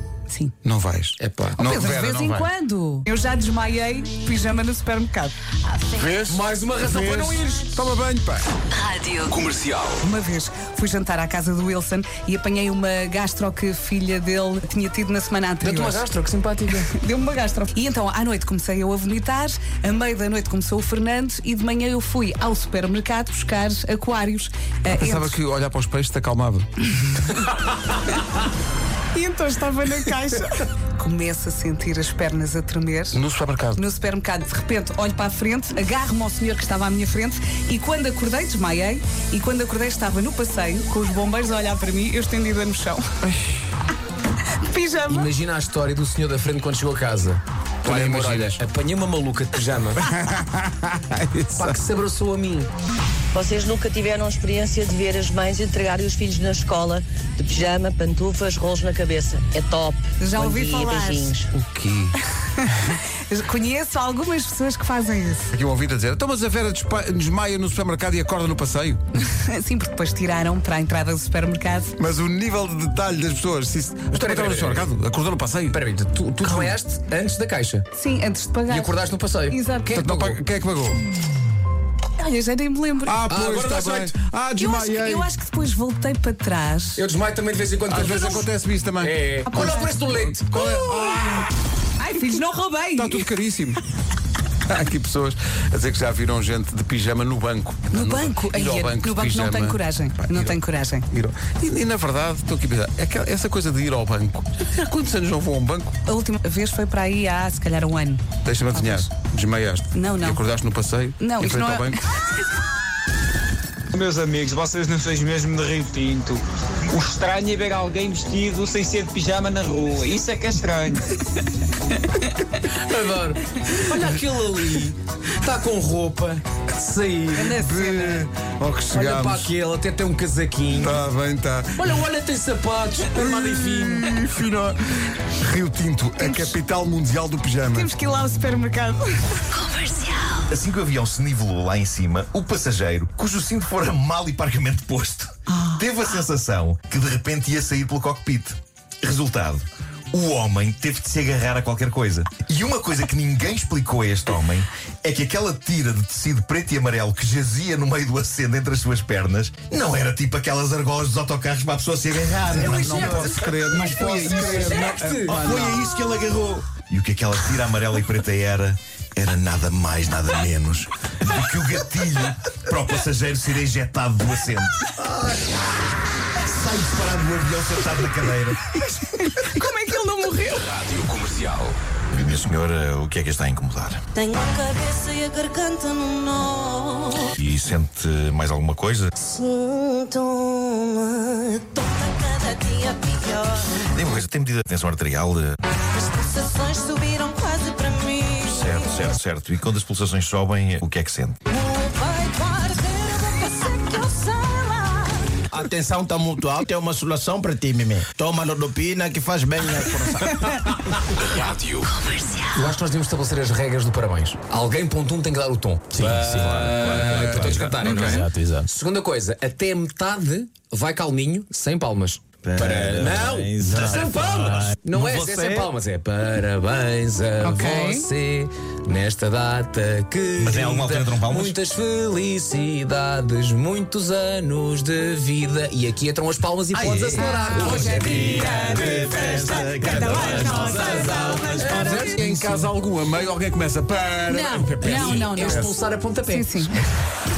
Sim. Não vais. Epá. Não, Pedro, Vera, de vez não em vai. quando. Eu já desmaiei de pijama no supermercado. Vês? Mais uma razão para não ires. Toma banho, pá. Rádio Comercial. Uma vez fui jantar à casa do Wilson e apanhei uma gastro que a filha dele tinha tido na semana anterior. gastro, que simpática. Deu-me uma gastro. E então, à noite comecei eu a vomitar, a meio da noite começou o Fernando e de manhã eu fui ao supermercado buscar aquários. eh, Pensava entre- que olhar para os peixes te acalmava. Uhum. E então estava na caixa. Começo a sentir as pernas a tremer. No supermercado. No supermercado, de repente, olho para a frente, agarro-me ao senhor que estava à minha frente e quando acordei, desmaiei. E quando acordei, estava no passeio, com os bombeiros a olhar para mim, eu estendida no chão. Pijama. Imagina a história do senhor da frente quando chegou a casa. Tu nem amor, imaginas. apanhei uma maluca de pijama. Pá, que se abraçou a mim. Vocês nunca tiveram a experiência de ver as mães entregarem os filhos na escola de pijama, pantufas, rolos na cabeça. É top. Já Bom ouvi dia, falar. Beijinhos. O quê? Conheço algumas pessoas que fazem isso. Aqui um ouvido a dizer, então mas a Vera despa- desmaia no supermercado e acorda no passeio. Sim, porque depois tiraram para a entrada do supermercado. Mas o nível de detalhe das pessoas. Se... Mas tu Peraí, entrava no peraí, supermercado, acordou no passeio. é Espera aí, tu, tu desmaiaste antes da caixa Sim, antes de pagar. e acordaste no passeio. Exato. Quem é que Portanto, não pagou? paga- Quem é que pagou? Olha, já nem me lembro. Ah, pois, agora está dá bem. jeito. Ah, eu, acho que, desmaiei. eu acho que depois voltei para trás. Eu desmaio também de vez em quando. Às quando vezes vejo- acontece-me isso também. Ah, É. Olha o preço do leite. Qual é? Ai, filhos, não roubei! Está tudo caríssimo. Há aqui pessoas a dizer que já viram gente de pijama no banco. No banco, Ir ao Ai, banco, no de banco não pijama. tenho coragem. Pá, ir Não ao- tenho coragem. ir ao- E, e, na verdade, estou aqui a pensar, é que essa coisa de ir ao banco, há quantos anos não vou a um banco? A última vez foi para aí há se calhar um ano. Deixa-me adivinhar, desmaiaste. Não, não. E acordaste no passeio, Não, em isto frente não ao é- banco. Meus amigos, vocês não fez mesmo de Rio Tinto. O estranho é ver alguém vestido sem ser de pijama na rua. Isso é que é estranho. Adoro. Olha aquele ali. Está com roupa. Saiu. Anda cena. Ó Oh, que Olha para chegámos. aquele, até tem um casaquinho. Está bem, tá. está. Olha, olha, tem sapatos. Armado e fino. Ih, fino. Rio Tinto, a capital mundial do pijama. Temos que ir lá ao supermercado. Assim que o avião se nivelou lá em cima, o passageiro, cujo cinto fora mal e parcamente posto, teve a sensação que de repente ia sair pelo cockpit. Resultado: o homem teve de se agarrar a qualquer coisa. E uma coisa que ninguém explicou a este homem é que aquela tira de tecido preto e amarelo que jazia no meio do assento entre as suas pernas não era tipo aquelas argolas dos autocarros para a pessoa se agarrar. Não, não posso crer, não posso crer. não- Ah, foi a isso que ele agarrou. E o que aquela tira amarela e preta era, era nada mais, nada menos do que o gatilho para o passageiro ser ejetado do assento. Sai disparado do avião sentado na cadeira. Como é que ele não morreu? Rádio Comercial. Minha senhora, o que é que a está a incomodar? Tenho a cabeça e a garganta num nó. E sente mais alguma coisa? Sinto-me toda cada dia pior. Tem uma coisa, tem medida de tensão arterial? eh, As pulsações subiram quase para mim. Certo, certo, certo. E quando as pulsações sobem, eh, o que é que sente? O peito a arder, a boca seca, eu sei lá. A tensão está muito alta, é uma solução para ti, Mimi. Toma lodopina que faz bem né? ao coração. Rádio. Eu acho que nós devemos estabelecer as regras do parabéns. Alguém, ponto um, tem que dar o tom. Sim, sim. Para todos cantarem, não é? Exato, exato. Segunda coisa, até a metade vai calminho, sem palmas. Para... Não! Sem palmas! Não é, é sem palmas, é parabéns a Ok. você nesta data que. Mas é alguma altura entram palmas? Muitas felicidades, muitos anos de vida. E aqui entram as palmas e podes acelerar. Ah, Hoje é é assim, Em casa algum, a meio, alguém começa para. Não, não, não, é não. expulsar a Sim, pontapé. sim.